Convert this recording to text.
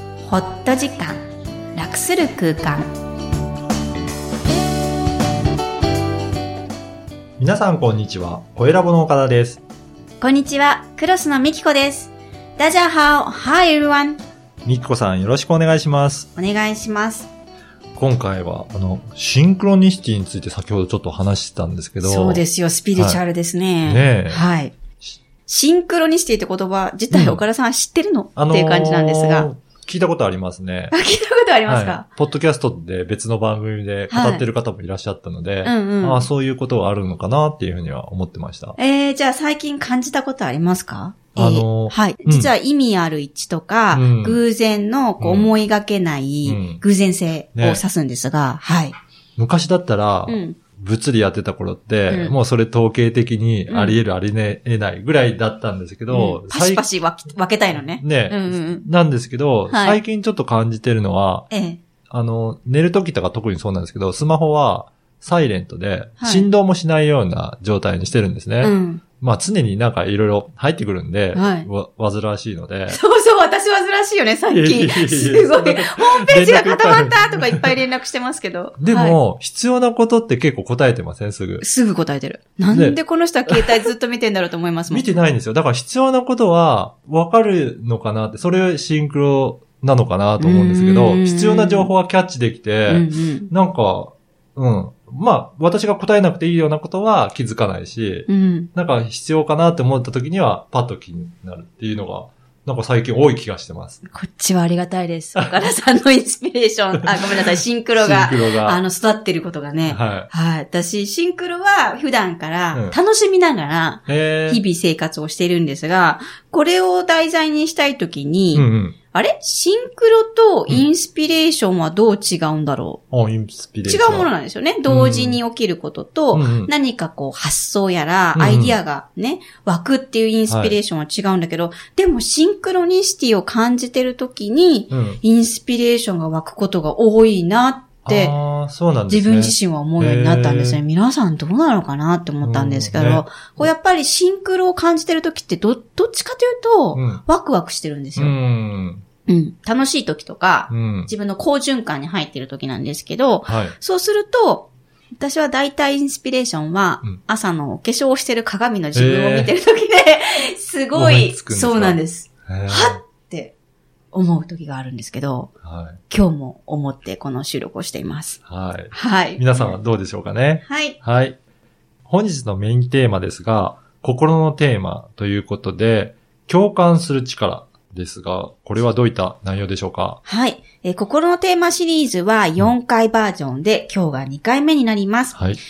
ホット時間楽する空間皆さんこんにちは。小ラボの岡田です。こんにちはクロスのみきこですダジャハオ Hi everyone みきこさんよろしくお願いします。お願いします今回は、あの、シンクロニシティについて先ほどちょっと話してたんですけど。そうですよスピリチュアルですね、ねえはいシンクロニシティって言葉自体うん岡田さんは知ってるの、あのーっていう感じなんですが。聞いたことありますねあ。聞いたことありますか、はい。ポッドキャストで別の番組で語ってる方もいらっしゃったので、うんうんああそういうことがあるのかなっていうふうには思ってました。えー、じゃあ最近感じたことありますか？あのーえーはい。うん実は意味ある位置とか、うん偶然の思いがけないうん偶然性をね指すんですが、はい。昔だったら、うん。物理やってた頃って、うん。もうそれ統計的にあり得るあり得ないぐらいだったんですけど、うん。パシパシ分けたいのね。ね、うんうんうん。なんですけど、はい。最近ちょっと感じてるのは、ええ。あの、寝る時とか特にそうなんですけど、スマホはサイレントで、はい振動もしないような状態にしてるんですね。うん。まあ常になんかいろいろ入ってくるんで、はいわ煩わしいので。そうそう、私煩わしいよね、最近。いやいやいやすごい。ホームページが固まったとかいっぱい連絡してますけど。ではいも、必要なことって結構答えてませんすぐ。すぐ答えてる。なんでこの人は携帯ずっと見てんだろうと思いますもん。見てないんですよ。だから必要なことはわかるのかなって、それシンクロなのかなと思うんですけど、うん必要な情報はキャッチできて、うんうん。なんか、うん。まあ、私が答えなくていいようなことは気づかないし、うん。なんか必要かなって思った時にはパッと気になるっていうのが、なんか最近多い気がしてます。こっちはありがたいです。岡田さんのインスピレーション、あ、ごめんなさい、シンクロがロが。あの、育ってることがね。ははい。私、シンクロは普段かうんら楽しみながら、日々生活をしているんですが、これを題材にしたいときに、うんうん。あれ？シンクロとインスピレーションはどう違うんだろお、インスピう、レーション。違うものなんですよね。同時に起きることと、うんうん何かこう発想やらうんアイディアがね、湧くっていうインスピレーションは違うんだけど、でもシンクロニシティを感じてるときに、うん。インスピレーションが湧くことが多いなって、ああ、そうなんですね。自分自身は思うようになったんですね。皆さんどうなのかなって思ったんですけど、うんねこうやっぱりシンクロを感じてる時ってど、どっちかというと、うんワクワクしてるんですうよ。ん。うん。楽しい時とか、うん。自分の好循環に入ってる時なんですけど、はい。そうすると、私は大体インスピレーションはうん、朝のお化粧をしてる鏡の自分を見てる時で、すご思いそうなんです。へーはっって思う時があるんですけど、はい。今日も思ってこの収録をしています。はい。はい。皆さんはどうでしょうかね？はい。はい。本日のメインテーマですが、心のテーマということで、共感する力ですが、これはどういった内容でしょうか？はい。えー心のテーマシリーズは4回バージョンで、今日が2回目になります。はい。